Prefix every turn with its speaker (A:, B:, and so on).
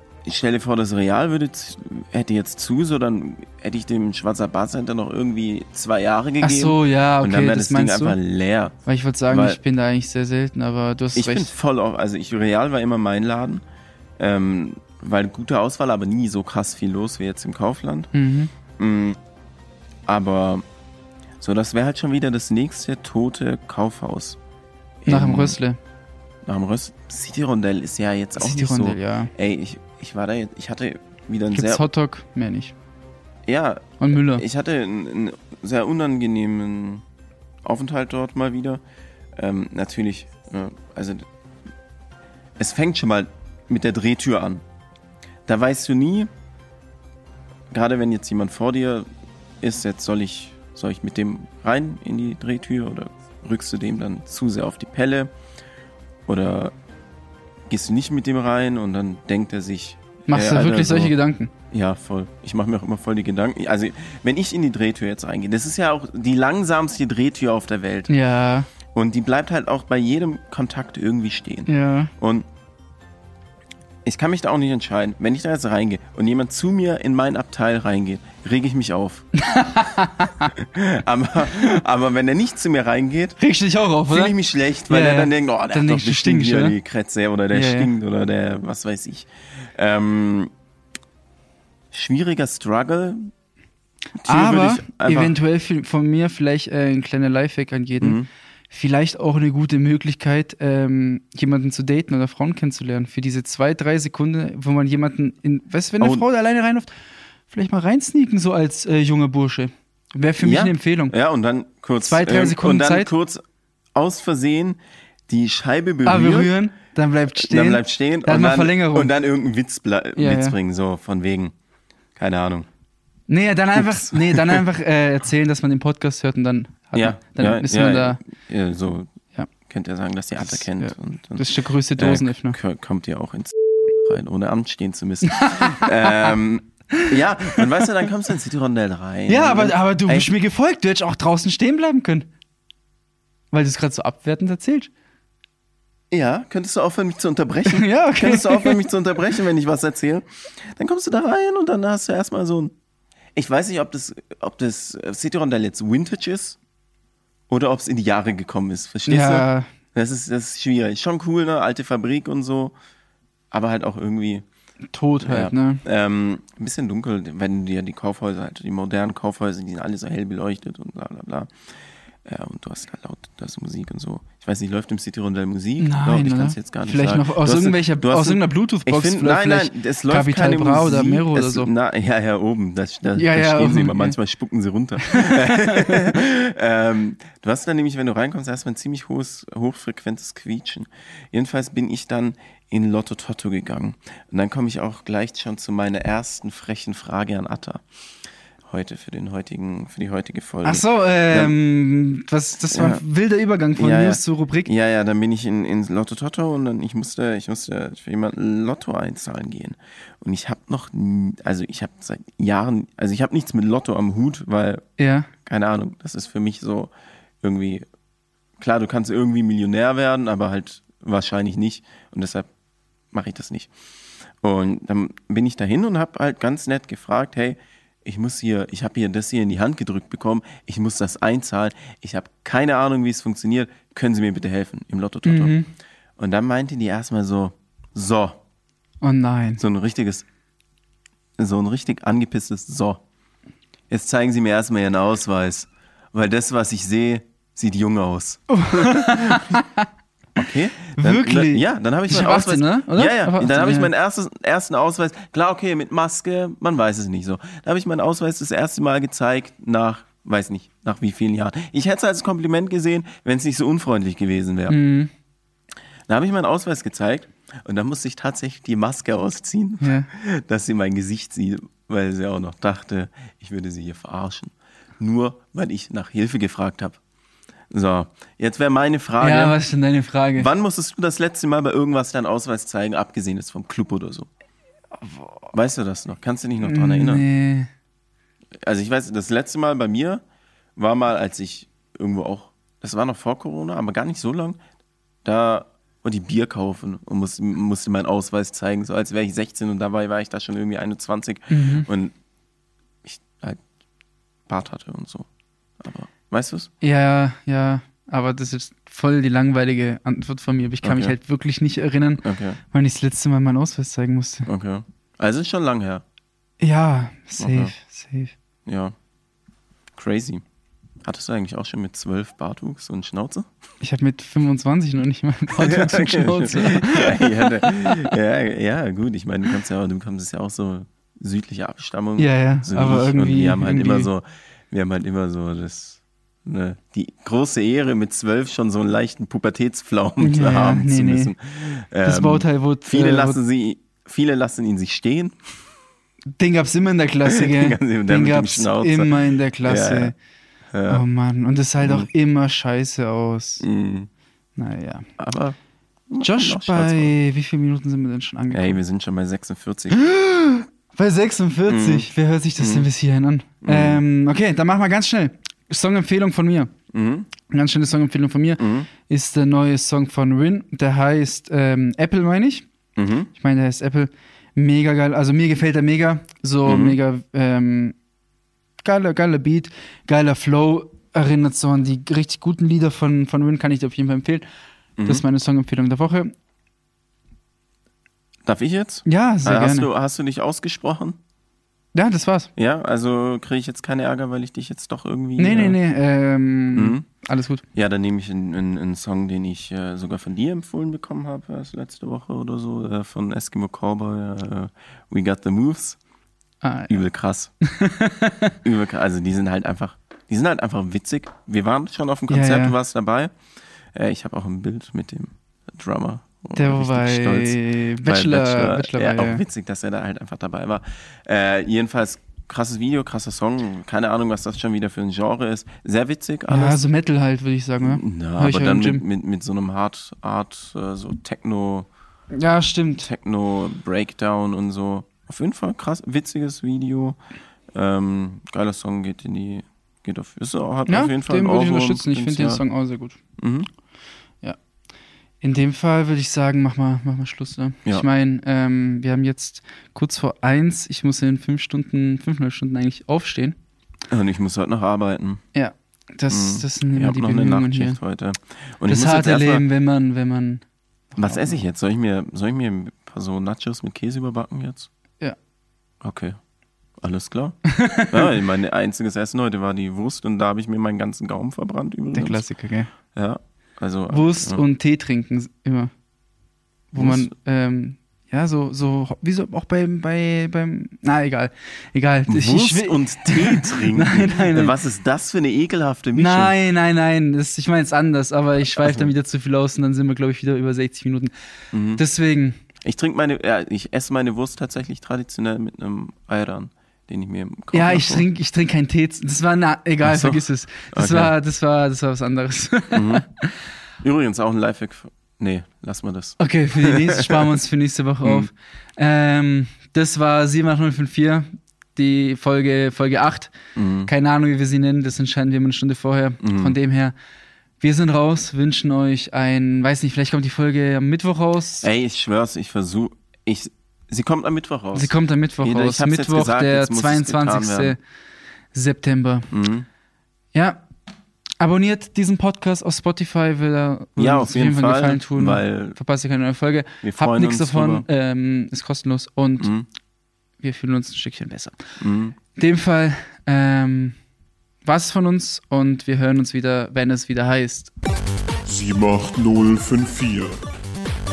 A: ich stelle vor, das Real würde, z- hätte jetzt zu, so dann hätte ich dem Schwarzer Bar Center noch irgendwie zwei Jahre gegeben.
B: Ach so, ja,
A: äh, und dann
B: okay,
A: wäre
B: das
A: das Ding
B: meinst
A: einfach
B: du.
A: leer.
B: Weil ich wollte sagen,
A: weil-
B: ich bin da eigentlich sehr selten, aber du hast
A: Ich bin
B: recht.
A: voll auf, also ich, Real war immer mein Laden, ähm, weil gute Auswahl, aber nie so krass viel los wie jetzt im Kaufland.
B: Mhm.
A: Mm, aber so, das wäre halt schon wieder das nächste tote Kaufhaus.
B: Nach
A: In-
B: dem Rössle.
A: Nach dem Röst. City Rondell ist ja jetzt auch
B: City
A: nicht
B: Rondell,
A: so.
B: ja.
A: Ey, ich, ich war da jetzt, ich hatte wieder ein
B: Gibt's
A: sehr,
B: Hotdog? Mehr nicht.
A: ja,
B: Und Müller.
A: ich hatte einen, einen sehr unangenehmen Aufenthalt dort mal wieder. Ähm, natürlich, ne, also es fängt schon mal mit der Drehtür an. Da weißt du nie, gerade wenn jetzt jemand vor dir ist, jetzt soll ich, soll ich mit dem rein in die Drehtür oder rückst du dem dann zu sehr auf die Pelle oder gehst du nicht mit dem rein und dann denkt er sich.
B: Machst
A: äh,
B: du
A: Alter,
B: wirklich solche
A: so-
B: Gedanken?
A: ja, voll. Ich mache mir auch immer voll die Gedanken. Also, wenn ich in die Drehtür jetzt reingehe, das ist ja auch die langsamste Drehtür auf der Welt.
B: Ja,
A: Und die bleibt halt auch bei jedem Kontakt irgendwie stehen.
B: ja.
A: Und ich kann mich da auch nicht entscheiden. Wenn ich da jetzt reingehe und jemand zu mir in meinen Abteil reingeht, rege ich mich auf. aber, aber wenn er nicht zu mir reingeht,
B: Regst du dich auch auf,
A: fühle
B: oder?
A: ich mich schlecht, weil
B: Ja,
A: er
B: ja.
A: dann denkt, oh, der
B: Dann
A: hat doch
B: denkst du,
A: bestimmt
B: stinkst,
A: wieder
B: oder?
A: die Kretze oder der
B: Ja, ja.
A: stinkt oder der was weiß ich. Ähm, schwieriger Struggle. Hier würde
B: Aber
A: ich einfach-
B: eventuell viel- von mir vielleicht äh, ein kleiner Lifehack an jeden.
A: Mhm.
B: Vielleicht auch eine gute Möglichkeit, ähm, jemanden zu daten oder Frauen kennenzulernen. Für diese zwei, drei Sekunden, wo man jemanden in, weißt du, wenn eine
A: Oh.
B: Frau da alleine reinruft, vielleicht mal reinsneaken, so als äh, junger Bursche. Wäre für mich
A: Ja. Äh,
B: eine Empfehlung.
A: Ja, und dann kurz.
B: Zwei, drei
A: ähm,
B: Sekunden
A: Und dann
B: Zeit.
A: kurz aus Versehen die Scheibe berühren.
B: Ah, wir rühren, dann bleibt stehen.
A: Dann bleibt stehen
B: Dann
A: und,
B: mal
A: dann,
B: Verlängerung.
A: und dann irgendeinen Witz, blei-
B: Ja,
A: Witz
B: ja.
A: bringen, so von wegen. Keine Ahnung.
B: Nee, dann einfach, nee, dann einfach äh, erzählen, dass man den Podcast hört und dann, hat
A: ja,
B: man, dann
A: ja,
B: ist
A: ja,
B: man da.
A: Ja, so
B: Ja.
A: könnt ihr sagen, dass ihr
B: Das-
A: alle kennt.
B: ja.
A: Und, und,
B: Das ist der größte Dosenöffner.
A: Äh, k- kommt ihr auch ins rein, ohne Amt stehen zu müssen. ähm, ja, und weißt du, dann kommst du ins Rondell rein.
B: Ja,
A: Und-
B: aber, aber du
A: Mhm. Ey,
B: bist mir gefolgt. Du hättest auch draußen stehen bleiben können. Weil du es gerade so abwertend erzählst.
A: Ja, könntest du aufhören, mich zu unterbrechen?
B: Ja, okay.
A: Könntest du aufhören, mich zu unterbrechen, wenn ich was erzähle? Dann kommst du da rein und dann hast du erstmal so ein. Ich weiß nicht, ob das, ob das City Rondell jetzt Vintage ist oder ob es in die Jahre gekommen ist. Verstehst
B: Ja.
A: du? Das ist, das ist schwierig. Schon cool, ne? Alte Fabrik und so. Aber halt auch irgendwie.
B: Tot halt,
A: ja,
B: ne?
A: ähm, ein bisschen dunkel, wenn dir die Kaufhäuser, halt, die modernen Kaufhäuser, die sind alle so hell beleuchtet und bla bla bla. Äh, und du hast da laut das Musik und so. Ich weiß nicht, läuft im City Rondell Musik?
B: Nein,
A: ich
B: oder?
A: kann's jetzt gar nicht
B: Vielleicht
A: sagen.
B: noch aus
A: Du hast-
B: irgendwelcher-
A: du hast-
B: aus irgendeiner Bluetooth-Box
A: Ich find-
B: oder
A: Nein, nein,
B: vielleicht
A: es läuft
B: Capital
A: keine
B: Bra
A: Musik.
B: oder Mero oder
A: es,
B: so.
A: Na, ja, ja, oben. Da, da,
B: Ja,
A: da
B: ja,
A: stehen sie
B: oben,
A: immer.
B: ja.
A: Manchmal spucken sie runter. ähm, du hast dann nämlich, wenn du reinkommst, erstmal ein ziemlich hohes, hochfrequentes Quietschen. Jedenfalls bin ich dann in Lotto Totto gegangen. Und dann komme ich auch gleich schon zu meiner ersten frechen Frage an Atta. Heute für den heutigen, für die heutige Folge.
B: Ach so, ähm, was, das war
A: Ja.
B: ein wilder Übergang von
A: Ja, ja.
B: News zur Rubrik.
A: Ja, ja, dann bin ich in, ins Lotto Totto und dann ich musste, ich musste für jemanden Lotto einzahlen gehen. Und ich habe noch, n- also ich habe seit Jahren, also ich habe nichts mit Lotto am Hut, weil,
B: Ja.
A: keine Ahnung, das ist für mich so irgendwie, klar, du kannst irgendwie Millionär werden, aber halt wahrscheinlich nicht. Und deshalb mache ich das nicht. Und dann bin ich dahin und habe halt ganz nett gefragt, hey, ich muss hier, ich habe hier das hier in die Hand gedrückt bekommen, ich muss das einzahlen, ich habe keine Ahnung, wie es funktioniert, können Sie mir bitte helfen im Lotto Toto? Und dann meinte die erstmal so, so,
B: Oh nein.
A: so ein richtiges, so ein richtig angepisstes So. Jetzt zeigen Sie mir erstmal Ihren Ausweis, weil das, was ich sehe, sieht jung aus.
B: Oh.
A: okay. Dann,
B: Wirklich?
A: Dann, ja, dann habe ich
B: Ich
A: meinen
B: hab
A: Ausweis.
B: 18, ne? Oder?
A: Ja, ja.
B: Aber
A: Dann
B: 18,
A: habe ich
B: ja.
A: meinen erstes, ersten Ausweis. Klar, okay, mit Maske, man weiß es nicht so. Da habe ich meinen Ausweis das erste Mal gezeigt nach, weiß nicht, nach wie vielen Jahren. Ich hätte es als Kompliment gesehen, wenn es nicht so unfreundlich
B: Hm.
A: gewesen wäre. Da habe ich meinen Ausweis gezeigt und dann musste ich tatsächlich die Maske ausziehen,
B: Ja.
A: dass sie mein Gesicht sieht, weil sie auch noch dachte, ich würde sie hier verarschen. Nur weil ich nach Hilfe gefragt habe. So, jetzt wäre meine Frage,
B: Ja, was ist denn deine Frage?
A: wann musstest du das letzte Mal bei irgendwas deinen Ausweis zeigen, abgesehen jetzt vom Club oder so? Weißt du das noch? Kannst du dich noch
B: Mm,
A: dran erinnern?
B: Nee.
A: Also ich weiß, das letzte Mal bei mir war mal, als ich irgendwo auch, das war noch vor Corona, aber gar nicht so lang, da wollte ich Bier kaufen und musste, musste meinen Ausweis zeigen, so als wäre ich 16 und dabei war ich da schon irgendwie 21 und ich halt Bart hatte und so. Aber weißt du es?
B: Ja, ja. Aber das ist voll die langweilige Antwort von mir. Aber ich kann
A: Okay.
B: mich halt wirklich nicht erinnern,
A: Okay,
B: wann ich das letzte Mal meinen Ausweis zeigen musste.
A: okay. Also ist schon lang her.
B: Ja, safe,
A: Okay.
B: safe.
A: Ja. Crazy. Hattest du eigentlich auch schon mit 12 Bartwuchs und Schnauze?
B: Ich habe mit 25 noch nicht mal einen Bartwuchs und Schnauze.
A: ja, ja, da- ja, ja, gut, ich meine, du kommst ja, auch- du kommst ja auch so südliche Abstammung.
B: Ja, ja,
A: so wie
B: aber
A: ich. Und
B: irgendwie-
A: wir haben halt
B: irgendwie-
A: immer so, wir haben halt immer so das, ne, die große Ehre, mit zwölf schon so einen leichten Pubertätsflaum
B: Ja,
A: zu haben
B: nee,
A: zu
B: nee.
A: müssen.
B: Das
A: Ähm,
B: Bauteil wurde.
A: Viele
B: äh,
A: lassen sie, viele lassen ihn sich stehen.
B: Den gab's immer in der Klasse, gell?
A: Den gab's immer- der
B: Den
A: mit dem
B: gab's
A: Schnauzer.
B: immer in der Klasse. Oh Mann, und es sah halt auch immer scheiße aus.
A: Mhm.
B: Naja.
A: Aber
B: Josh,
A: noch stolz
B: bei wie viele Minuten sind wir denn schon angekommen?
A: ey, wir sind schon bei 46.
B: Hm? Bei
A: Mhm.
B: 46. Wer hört sich das denn bis hierhin an? Ähm, okay, dann machen wir ganz schnell. Songempfehlung von mir.
A: Mhm.
B: Eine ganz schöne Songempfehlung von mir ist der neue Song von Rin. Der heißt ähm, Apple, meine ich.
A: Mhm.
B: Ich meine, der heißt Apple. Mega geil. Also mir gefällt er mega. So
A: Mhm.
B: mega ähm, geiler, geiler Beat, geiler Flow. Erinnert so an die richtig guten Lieder von, von Win, kann ich dir auf jeden Fall empfehlen.
A: Mhm.
B: Das ist meine Songempfehlung der Woche.
A: Darf ich jetzt?
B: Ja, sehr
A: Äh, hast,
B: gerne.
A: du, hast du dich ausgesprochen?
B: Ja, das war's.
A: Ja, also kriege ich jetzt keinen Ärger, weil ich dich jetzt doch irgendwie.
B: Nee,
A: äh,
B: nee, nee. Ähm,
A: Mhm.
B: Alles gut.
A: Ja, dann nehme ich einen, einen, einen Song, den ich äh, sogar von dir empfohlen bekommen habe, erst letzte Woche oder so, äh, von Eskimo Cowboy, äh, We Got the Moves.
B: Ah, ja.
A: Übel krass. Übel krass. Also die sind halt einfach, die sind halt einfach witzig. Wir waren schon auf dem
B: Ja,
A: Konzert,
B: ja.
A: du warst dabei. Äh, ich habe auch ein Bild mit dem Drummer.
B: Der war
A: Richtig
B: bei Bachelor,
A: bei
B: Bachelor,
A: ja,
B: war,
A: Auch witzig, dass er da halt einfach dabei war. Äh, jedenfalls krasses Video, krasser Song. Keine Ahnung, was das schon wieder für ein Genre ist. Sehr witzig alles.
B: ja, so Metal halt, würde ich sagen. Ne?
A: Na,
B: Hör ich
A: aber
B: ja im
A: dann mit,
B: Gym.
A: mit, mit so einem Hard Art, äh, so Techno,
B: Ja, stimmt.
A: Techno Breakdown und so. Auf jeden Fall krass, witziges Video. Ähm, geiler Song geht in die, geht auf, ist auch, hat
B: Ja,
A: auf jeden Fall
B: den
A: ein
B: würde ich
A: Ohrwurm-
B: unterstützen. Ich finde den
A: Potenzial.
B: Song auch sehr gut.
A: Mhm.
B: In dem Fall würde ich sagen, mach mal, mach mal Schluss. Ne?
A: Ja.
B: Ich meine, ähm, wir haben jetzt kurz vor eins. Ich muss in fünf Stunden, fünfeinhalb Stunden eigentlich aufstehen.
A: Und ich muss heute noch arbeiten.
B: Ja, das,
A: Mhm.
B: das sind
A: Ich
B: immer
A: habe
B: die
A: noch eine
B: Bemühungen hier.
A: Nachtschicht heute.
B: das
A: Und ich muss jetzt
B: harte
A: erstmal,
B: Leben, wenn man, wenn man.
A: was esse ich jetzt? Soll ich mir, soll ich mir ein paar so Nachos mit Käse überbacken jetzt?
B: Ja.
A: Okay. Alles klar. ja, mein einziges Essen heute war die Wurst und da habe ich mir meinen ganzen Gaumen verbrannt übrigens.
B: Der Klassiker, gell?
A: Ja, also.
B: Wurst
A: ja.
B: und Tee trinken immer. Wo man,
A: Wurst.
B: ähm, ja, so, so, wie so, auch beim, bei, beim, na, egal. Egal. Ich- ich
A: Wurst
B: will-
A: und Tee trinken.
B: Nein, nein, nein.
A: Was ist das für eine ekelhafte Mischung?
B: Nein, nein, nein. Das, ich meine es anders, aber ich schweife dann wieder zu viel aus und dann sind wir, glaube ich, wieder über 60 Minuten.
A: Mhm.
B: Deswegen,
A: Ich trinke meine, ja, ich esse meine Wurst tatsächlich traditionell mit einem Ayran, den ich mir im Kopf
B: ja, ich trinke ich trink keinen Tee. Das war, na, egal,
A: Ach so.
B: vergiss es. Das,
A: Okay.
B: war, das, war, das war was anderes.
A: Übrigens auch ein Lifehack. für- Nee, lass mal das.
B: okay, für die nächste sparen wir uns für nächste
A: Hm.
B: Woche auf. Ähm, das war 78054, die Folge, Folge 8.
A: Hm.
B: Keine Ahnung, wie wir sie nennen. Das entscheiden wir immer eine Stunde vorher. Von dem her. Wir sind raus, wünschen euch ein, weiß nicht, vielleicht kommt die Folge am Mittwoch raus.
A: Ey, ich schwör's, ich versuche. Ich, sie kommt am Mittwoch raus.
B: Sie kommt am Mittwoch
A: Ich
B: raus.
A: hab's jetzt
B: Mittwoch,
A: gesagt,
B: der
A: jetzt muss es getan
B: 22.
A: werden.
B: September.
A: Mhm.
B: Ja. Abonniert diesen Podcast auf Spotify, will er will
A: Ja,
B: uns
A: auf jeden Fall,
B: Gefallen tun.
A: weil
B: Verpasst ihr keine neue Folge.
A: wir
B: Habt
A: freuen
B: nichts
A: uns
B: davon,
A: drüber.
B: ähm, ist kostenlos und
A: Mhm.
B: wir fühlen uns ein Stückchen besser.
A: Mhm.
B: In dem Fall ähm, war es von uns und wir hören uns wieder, wenn es wieder heißt.
C: 78054.